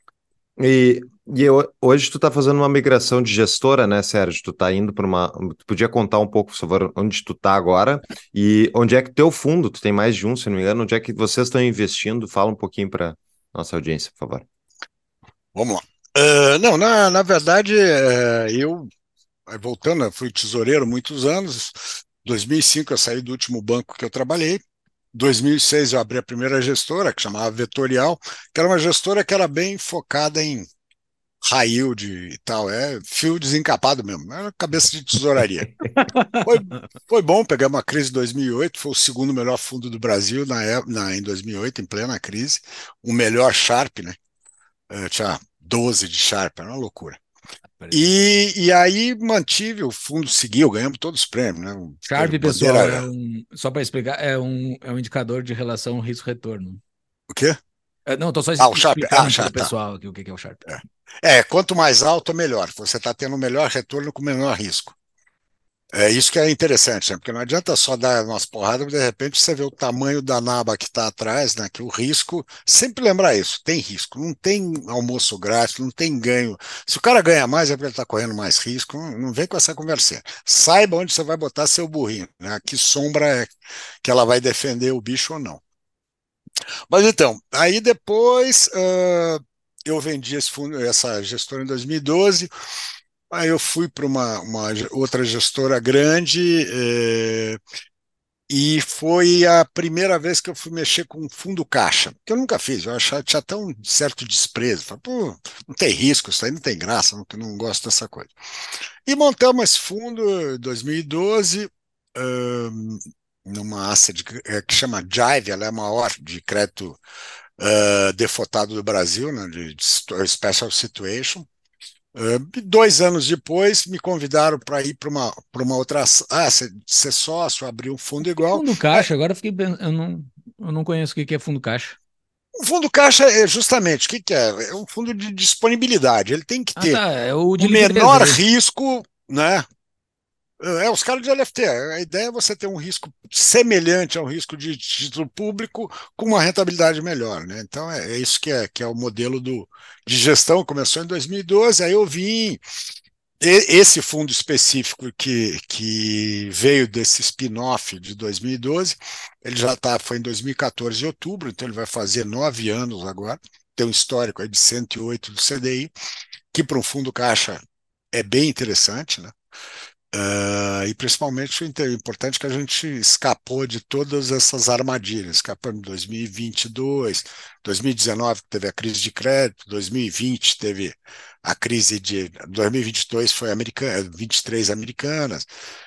E, e eu, hoje tu tá fazendo uma migração de gestora, né, Sérgio? Tu tá indo para uma. Tu podia contar um pouco sobre onde tu tá agora e onde é que teu fundo, tu tem mais de um, se não me engano, onde é que vocês estão investindo? Fala um pouquinho para nossa audiência, por favor. Vamos lá. Uh, não, na, na verdade, uh, eu, voltando, fui tesoureiro muitos anos. Em 2005 eu saí do último banco que eu trabalhei 2006 eu abri a primeira gestora, que chamava Vetorial, que era uma gestora que era bem focada em raio de e tal, é fio desencapado mesmo, era cabeça de tesouraria. foi, foi bom, pegamos a crise de 2008, foi o segundo melhor fundo do Brasil na, na, em 2008, em plena crise, o melhor Sharp, né? Eu tinha 12 de Sharp, era uma loucura. E, e aí mantive, o fundo seguiu, ganhamos todos os prêmios. Né? Sharp, pessoal, é um, só para explicar, é um, é um indicador de relação risco-retorno. O quê? É, não, estou só explicando ah, o Sharp. Ah, Sharp, tá. pessoal aqui, o que é o Sharp. É. É, quanto mais alto, melhor. Você está tendo melhor retorno com menor risco. É isso que é interessante, né? porque não adianta só dar umas porradas, de repente você vê o tamanho da naba que está atrás, né? que o risco, sempre lembrar isso, tem risco, não tem almoço grátis, não tem ganho. Se o cara ganha mais é porque ele está correndo mais risco, não, não, vem com essa conversinha. Saiba onde você vai botar seu burrinho, né? que sombra é que ela vai defender o bicho ou não. Mas então, aí depois... Uh eu vendi esse fundo, essa gestora em 2012. Aí eu fui para uma, uma, outra gestora grande é, e foi a primeira vez que eu fui mexer com fundo caixa, que eu nunca fiz, eu achava, tinha até um certo desprezo. Falei, Pô, não tem risco, isso aí não tem graça, não, não gosto dessa coisa. E montamos esse fundo em 2012, um, numa asset é, que chama Jive, ela é a maior de crédito uh, defotado do Brasil, né, de, Special Situation. Uh, dois anos depois, me convidaram para ir para uma, uma outra. Ah, ser sócio, abrir um fundo igual. Fundo caixa, é, agora fiquei. Eu não, eu não conheço o que é fundo caixa. O fundo caixa é justamente o que, que é? É um fundo de disponibilidade. Ele tem que ah, ter ah, tá, é o, o menor risco, né? É, os caras de LFT. A ideia é você ter um risco semelhante ao risco de título público com uma rentabilidade melhor. Né? Então, é, é isso que é, que é o modelo do, de gestão. Começou em 2012, aí eu vim. Esse fundo específico que, que veio desse spin-off de 2012, ele já tá, foi em 2014, em outubro, então ele vai fazer nove anos agora. Tem um histórico aí de 108 do CDI, que para um fundo caixa é bem interessante, né? Uh, e principalmente o importante que a gente escapou de todas essas armadilhas. Escapamos em 2022, 2019 teve a crise de crédito, 2020 teve a crise de. 2022 foi americana, 23 americanas,